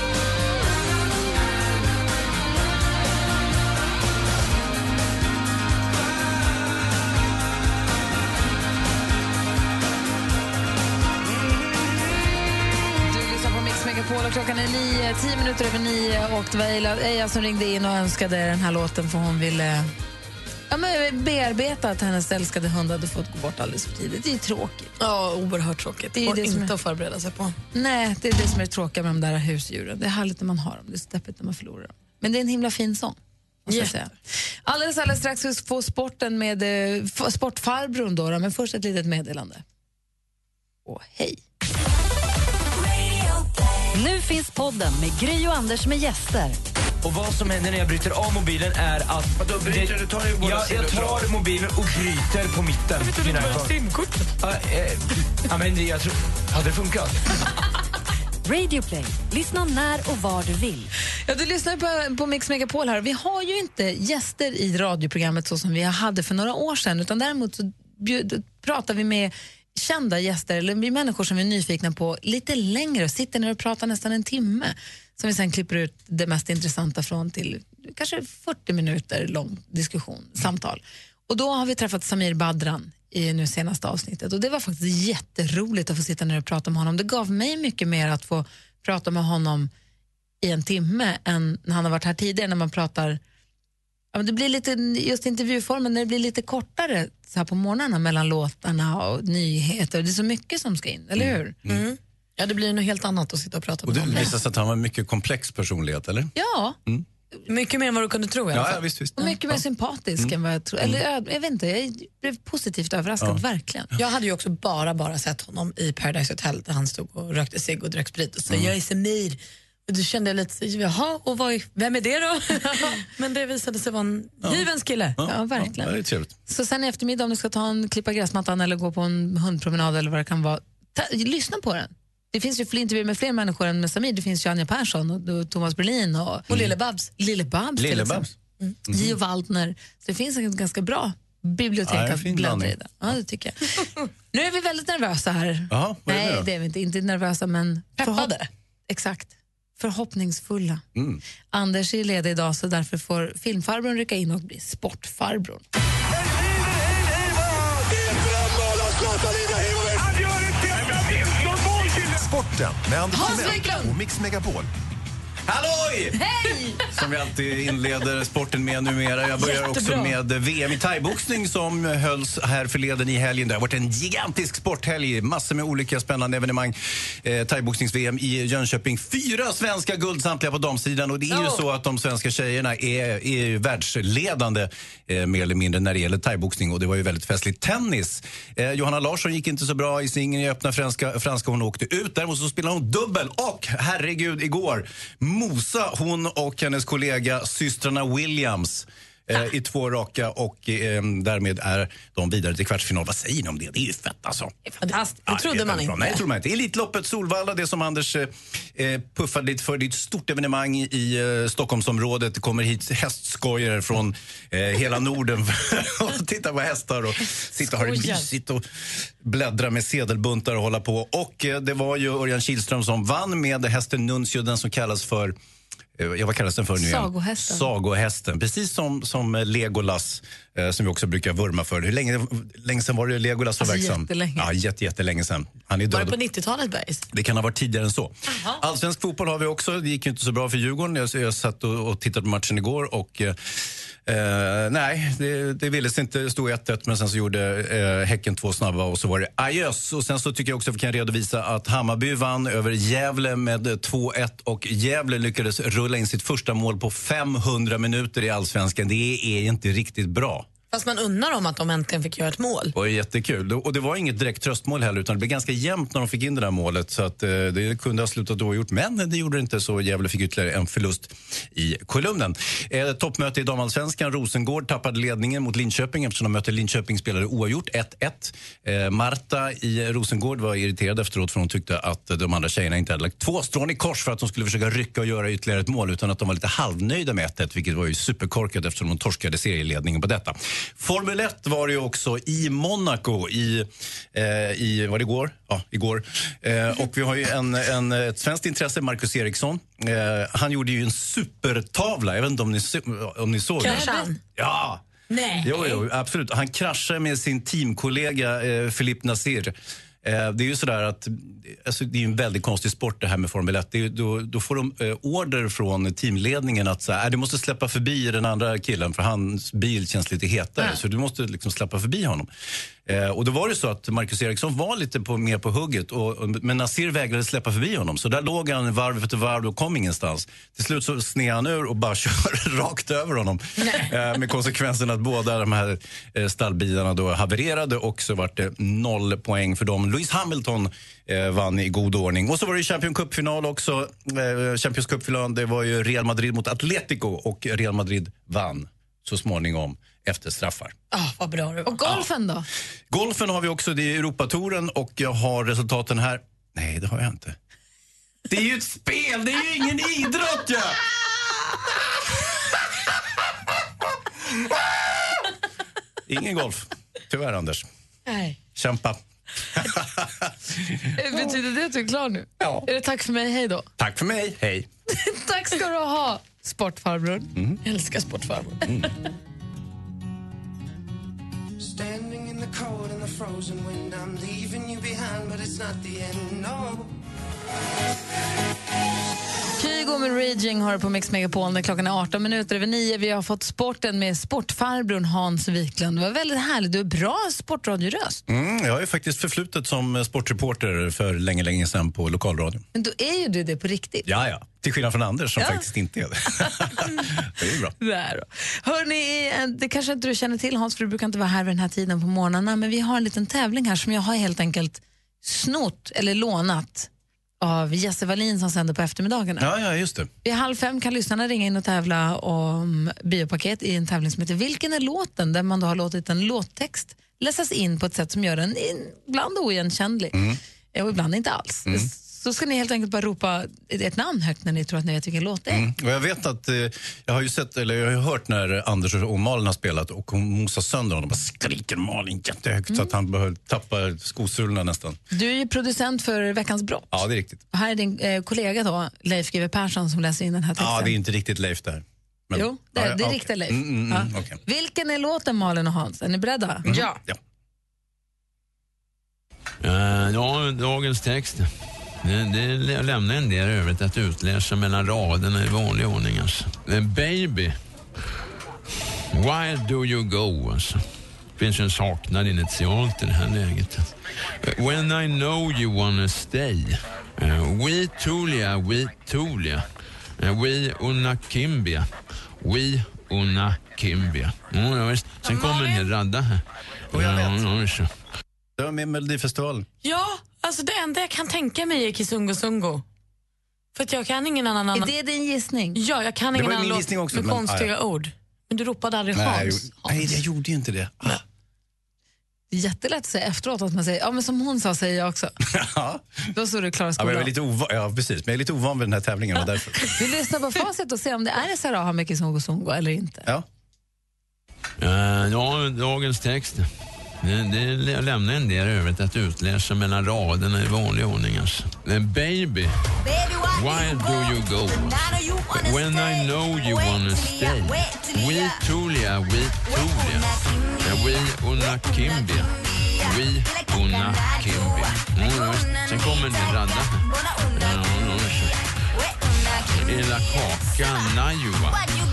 Du lyssnar på Mix Megapol och klockan är nio, tio minuter över nio. Och det var Eila- Eija som ringde in och önskade den här låten för hon ville ja, men bearbeta att hennes älskade hund hade fått gå bort alldeles för tidigt. Det är ju tråkigt. Ja, oerhört tråkigt. Det är det det som inte är- att förbereda sig på. Nej, det är det som är det tråkiga med de där husdjuren. Det är härligt när man har dem, det är så deppigt när man förlorar dem. Men det är en himla fin sång. måste jag säga. Alldeles, alldeles strax ska vi få sporten med eh, f- sportfarbrorn, då, då, men först ett litet meddelande. Och hej! Nu finns podden med Gri och Anders med gäster. Och vad som händer när jag bryter av mobilen är att... Vadå, bryter du? Tar du båda jag, sidor jag och tar mobilen och bryter på mitten. Varför tog du inte bara simkortet? Ja, eh, ja, men det- jag tror... Hade det funkat? Radioplay. Lyssna när och var du vill. Ja, du lyssnar på, på Mix Megapol här. Vi har ju inte gäster i radioprogrammet så som vi hade för några år sedan, utan däremot så bjud, pratar vi med kända gäster eller med människor som vi är nyfikna på lite längre och sitter ner och pratar nästan en timme som vi sen klipper ut det mest intressanta från till kanske 40 minuter lång diskussion, samtal. Och då har vi träffat Samir Badran i nu senaste avsnittet och det var faktiskt jätteroligt att få sitta ner och prata med honom. Det gav mig mycket mer att få prata med honom i en timme än när han har varit här tidigare när man pratar Ja, men det blir lite, just intervjuformen, när det blir lite kortare så här på morgnarna mellan låtarna och nyheter. Det är så mycket som ska in, Mm. eller hur? Ja, det blir något helt annat att sitta och prata Mm. Och med det någon. visade sig att han var en mycket komplex personlighet, eller? Mm. Ja, Mycket mer än vad du kunde tro i alla Ja, fall. ja visst, visst. och mycket mer sympatisk än vad jag tror. Eller jag, jag vet inte, jag blev positivt överraskad, Mm. Ja. verkligen. Jag hade ju också bara, bara sett honom i Paradise Hotel där han stod och rökte cigg och drack sprit och sa Mm. jag är Samir. Och då kände jag lite, så, jaha, och vad, är- vem är det då? Men det visade sig vara en hyvens kille. Ja, verkligen. Ja, det är trevligt. Så sen i eftermiddag om du ska ta en klippa gräsmattan eller gå på en hundpromenad eller vad det kan vara, ta, lyssna på den. Det finns ju fler intervjuer med fler människor än med Samir. Det finns ju Anja Persson och, och Thomas Brolin och, och Lille Babs. Lille Babs. till Mm. Lille exempel. Babs. Mhm. Mm. Gio Waldner. Så det finns en ganska bra bibliotek Ja, det är en att fin bläddra blandning. i. där. Ja, det tycker jag. nu är vi väldigt nervösa här. Jaha, vad är det Nej, då? det är vi inte. Inte nervösa, men... Peppade? Exakt. Förhoppningsfulla. Mm. Anders är ledig idag så därför får filmfarbrorn rycka in och bli sportfarbrorn. Sporten med Anders Hans Timell Wiklund! och Mix Megapol. Halloj! Hej! Som vi alltid inleder sporten med numera. Jag börjar också Jättebra. med VM i thaiboxning som hölls här förleden i helgen. Det har varit en gigantisk sporthelg. Massor med olika spännande evenemang. Eh, Thaiboxnings-VM i Jönköping. Fyra svenska guld samtliga på damsidan. Och det är ju Ja. så att de svenska tjejerna är, är ju världsledande eh, mer eller mindre när det gäller thaiboxning. Och det var ju väldigt festligt. Tennis. Eh, Johanna Larsson gick inte så bra i singeln i öppna franska, franska. Hon åkte ut. Däremot så spelade hon dubbel och herregud, igår mosa hon och hennes kollega systrarna Williams eh, i två raka och eh, därmed är de vidare till kvartsfinal. Vad säger ni om det? Det är ju fett alltså. Fantastiskt. Det trodde är man väldigt bra. inte. Nej, det trodde man inte. Elitloppet Solvalla, det som Anders eh, eh, puffade lite för. Det är ett stort evenemang i eh, Stockholmsområdet. Det kommer hit hästskojare från eh, hela Norden och titta på hästar och sitta och ha det Skojar. mysigt och bläddra med sedelbuntar och hålla på. Och eh, det var ju Örjan Kihlström som vann med hästen Nuncio, den som kallas för eh, Ja, vad kallas den för nu igen? Sagohästen. Sagohästen. Precis som, som eh, Legolas, eh, som vi också brukar vurma för. Hur länge, länge sedan var det Legolas var Alltså, verksam? jättelänge. Ja, jätte, jättelänge sedan. Han är Var det död. på 90-talet, Bergs? Det kan ha varit tidigare än så. Allsvensk fotboll har vi också. Det gick ju inte så bra för Djurgården. Jag, jag satt och, och tittade på matchen igår och eh, eh, nej, det, det ville sig inte. Det stod 1-1 men sen så gjorde eh, Häcken två snabba och så var det ajöss. Och sen så tycker jag också att vi kan redovisa att Hammarby vann över Gävle med eh, 2-1 och Gävle lyckades rulla in sitt första mål på 500 minuter i allsvenskan. Det är inte riktigt bra. Fast man undrar om att de äntligen fick göra ett mål. Det var jättekul. Och det var inget direkt tröstmål heller utan det blev ganska jämnt när de fick in det där målet. Så att, eh, det kunde ha slutat oavgjort men det gjorde det inte så Gävle fick ytterligare en förlust i kolumnen. Eh, toppmöte i damallsvenskan. Rosengård tappade ledningen mot Linköping eftersom de mötte Linköping spelade oavgjort 1-1. Eh, Marta i Rosengård var irriterad efteråt för hon tyckte att eh, de andra tjejerna inte hade lagt två strån i kors för att de skulle försöka rycka och göra ytterligare ett mål utan att de var lite halvnöjda med 1-1 vilket var ju superkorkat eftersom de torskade serieledningen på detta. Formel 1 var det ju också i Monaco i, eh, i var det igår? Ja, igår. Eh, och vi har ju en, en, ett svenskt intresse, Marcus Eriksson. Eh, han gjorde ju en supertavla, jag vet inte om ni, se- om ni såg Kraschade han? Ja! Nej. Jo, jo, absolut. Han kraschar med sin teamkollega eh, Filip Nasir. Eh, det är ju sådär att alltså, det är ju en väldigt konstig sport det här med Formel 1. Det är, ju- då, då får de eh, order från teamledningen att så här, "Äh, du måste släppa förbi den andra killen för hans bil känns lite hetare. Så du måste liksom släppa förbi honom. Eh, och då var det så att Marcus Eriksson var lite på, mer på hugget och, och- men Nasir vägrade släppa förbi honom. Så där låg han varv efter varv och kom ingenstans. Till slut så sned han ur och bara kör rakt över honom. Eh, med konsekvensen att båda de här eh, stallbilarna då havererade och så vart det noll poäng för dem. Lewis Hamilton eh, vann i god ordning. Och så var det ju Champions Cup-final också. Eh, Champions Cup-finalen, det var ju Real Madrid mot Atletico och Real Madrid vann så småningom efter straffar. Ah, vad bra det var. Och golfen då? Golfen har vi också, det är Europatouren och jag har resultaten här. Nej, det har jag inte. Det är ju ett spel, det är ju ingen idrott ju! Ingen golf. Tyvärr, Anders. Nej. Kämpa. Eh, Betyder det att du är klar nu? Ja. Är det tack för mig, hej då? Tack för mig. Hej. tack ska du ha, sportfarbrorn. Mm. Jag älskar sportfarbrorn. Standing in the cold and the frozen wind, I'm leaving you behind, but it's not the end, no. Kygo med Raging har du på Mix Megapol när klockan är 18 minuter över 9. Vi har fått sporten med sportfarbrorn Hans Wiklund. Det var väldigt härligt. Du har bra sportradioröst. Mm, jag har ju faktiskt förflutet som eh, sportreporter för länge, länge sedan på lokalradion. Men då är ju du det på riktigt. Ja, ja. Till skillnad från Anders som Ja. faktiskt inte är det. det är ju bra. Där då. Hörrni, eh, det kanske inte du känner till Hans, för du brukar inte vara här vid den här tiden på morgnarna, men vi har en liten tävling här som jag har helt enkelt snott eller lånat av Jesse Wallin som sänder på eftermiddagarna. Ja, ja, just det. Vid halv fem kan lyssnarna ringa in och tävla om biopaket i en tävling som heter Vilken är låten? Där man då har låtit en låttext Mm. läsas in på ett sätt som gör den in- ibland oigenkännlig. Eh, Och ibland inte alls. Så ska ni helt enkelt bara ropa ett namn högt när ni tror att ni vet vilken låt det är. Mm. Och jag vet att eh, jag har ju sett, eller jag har ju hört när Anders och Malin har spelat och hon mosar sönder honom. Bara skriker Malin jättehögt så Mm. att han behöver tappa skosulorna nästan. Du är ju producent för Veckans brott. Ja, det är riktigt. Och här är din eh, kollega då, Leif GW Persson, som läser in den här texten. Ja, det är inte riktigt Leif där. Jo, det, är- det är okej. riktiga Leif. Mm, mm, mm, ja. okej. Vilken är låten, Malin och Hans? Är ni beredda? Mm. Ja. Eh, ja, dagens text. Det, det lä- lämnar en del övrigt att utläsa mellan raderna i vanlig ordning. Alltså. Eh, Baby, why do you go? Alltså. Det finns ju en saknad initialt i det här läget. Eh, When I know you wanna stay. Eh, We Tulia, we Tulia. Eh, We una Kimbia. We una Kimbia. Mm, ja, visst. Sen kommer en hel radda här. Ja, ja, visst. Det var med i Melodifestivalen. Ja, alltså det enda jag kan tänka mig är Kisungo Sungo. För att jag kan ingen annan... annan... Är det din gissning? Ja, jag kan Det ingen var ju annan min låt gissning också, med men- ah, konstiga ja, ja. ord. Men du ropade aldrig Nej, jag, Hans. gjorde- nej, jag gjorde ju inte det. Jättelätt att säga efteråt att man säger, ja men som hon sa säger jag också. Ja, Då står du Klara Ja, men jag skolan. är lite ovan, ja, precis. Men jag är lite ovan vid den här tävlingen. Och därför. Vi lyssnar på facit och ser om det är Saraha med Kizungo Sungo eller inte. Eh, ja, dagens text. Det, det lä- lämnar en del övrigt att utläsa mellan raderna i vanlig ordning. Alltså. Eh, Baby, why do you go? When I know you wanna stay. We Tulia, we Tulia. Eh, We una Kimbia. We una Kimbia. Mm, ja, visst. Sen kommer en hel radda. här. Ja, ja, visst. Hela kakan, Najua.